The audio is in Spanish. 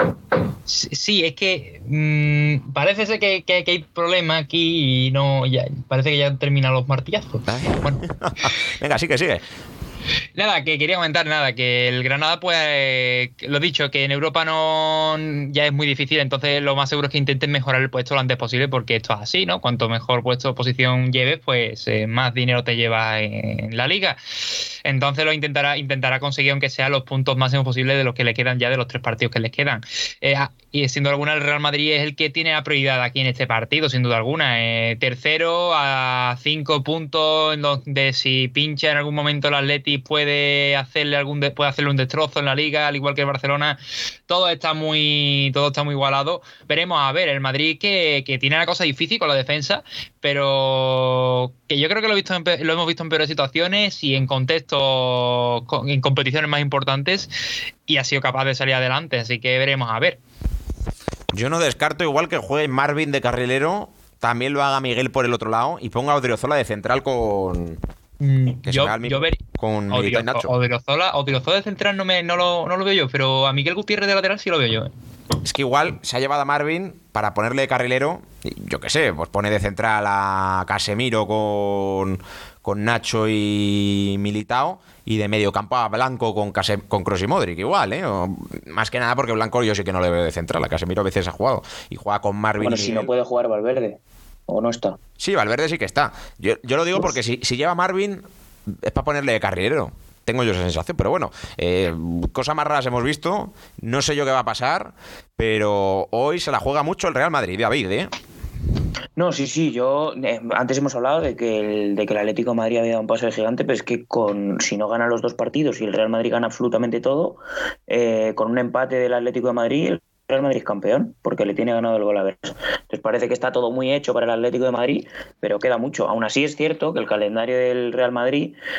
Sí, es que mmm, parece ser que, que, que, hay problema aquí y no. Ya, parece que ya terminan los martillazos. Bueno. Venga, sí que sigue. Nada, que quería comentar nada, que el Granada, pues, lo dicho, que en Europa no ya es muy difícil, entonces lo más seguro es que intenten mejorar el puesto lo antes posible, porque esto es así, ¿no? Cuanto mejor puesto posición lleves, pues eh, más dinero te lleva en la liga. Entonces lo intentará, intentará conseguir, aunque sea los puntos máximos posibles de los que le quedan ya de los tres partidos que les quedan. Eh, y sin duda alguna, el Real Madrid es el que tiene la prioridad aquí en este partido, sin duda alguna. Eh, tercero a cinco puntos, en donde si pincha en algún momento el Atleti puede hacerle algún puede hacerle un destrozo en la liga, al igual que el Barcelona. Todo está muy, todo está muy igualado. Veremos a ver, el Madrid que, que tiene la cosa difícil con la defensa, pero que yo creo que lo, visto lo hemos visto en peores situaciones y en contextos, en competiciones más importantes y ha sido capaz de salir adelante, así que veremos a ver. Yo no descarto igual que juegue Marvin de carrilero, también lo haga Miguel por el otro lado y ponga a Odriozola de central con... Mm, yo, yo ver, con Odriozola, Odriozola de central no, me, no, lo, no lo veo yo, pero a Miguel Gutiérrez de lateral sí lo veo yo. ¿eh? Es que igual se ha llevado a Marvin para ponerle de carrilero, yo qué sé, pues pone de central a Casemiro con, con Nacho y Militao y de medio campo a Blanco con, Case, con Kroos y Modric, igual, ¿eh? más que nada porque Blanco yo sí que no le veo de central, a Casemiro a veces ha jugado y juega con Marvin. Bueno, si no puede jugar Valverde, o no está. Sí, Valverde sí que está. Yo, yo lo digo porque si, si lleva Marvin es para ponerle de carrilero. Tengo yo esa sensación, pero bueno, eh, cosas más raras hemos visto. No sé yo qué va a pasar, pero hoy se la juega mucho el Real Madrid, David, ¿eh? No, sí, sí, yo eh, antes hemos hablado de que, el, de que el Atlético de Madrid había dado un paso de gigante, pero es que con si no gana los dos partidos y el Real Madrid gana absolutamente todo, eh, con un empate del Atlético de Madrid, el Real Madrid es campeón, porque le tiene ganado el gol a ver. Entonces parece que está todo muy hecho para el Atlético de Madrid, pero queda mucho. Aún así es cierto que el calendario del Real Madrid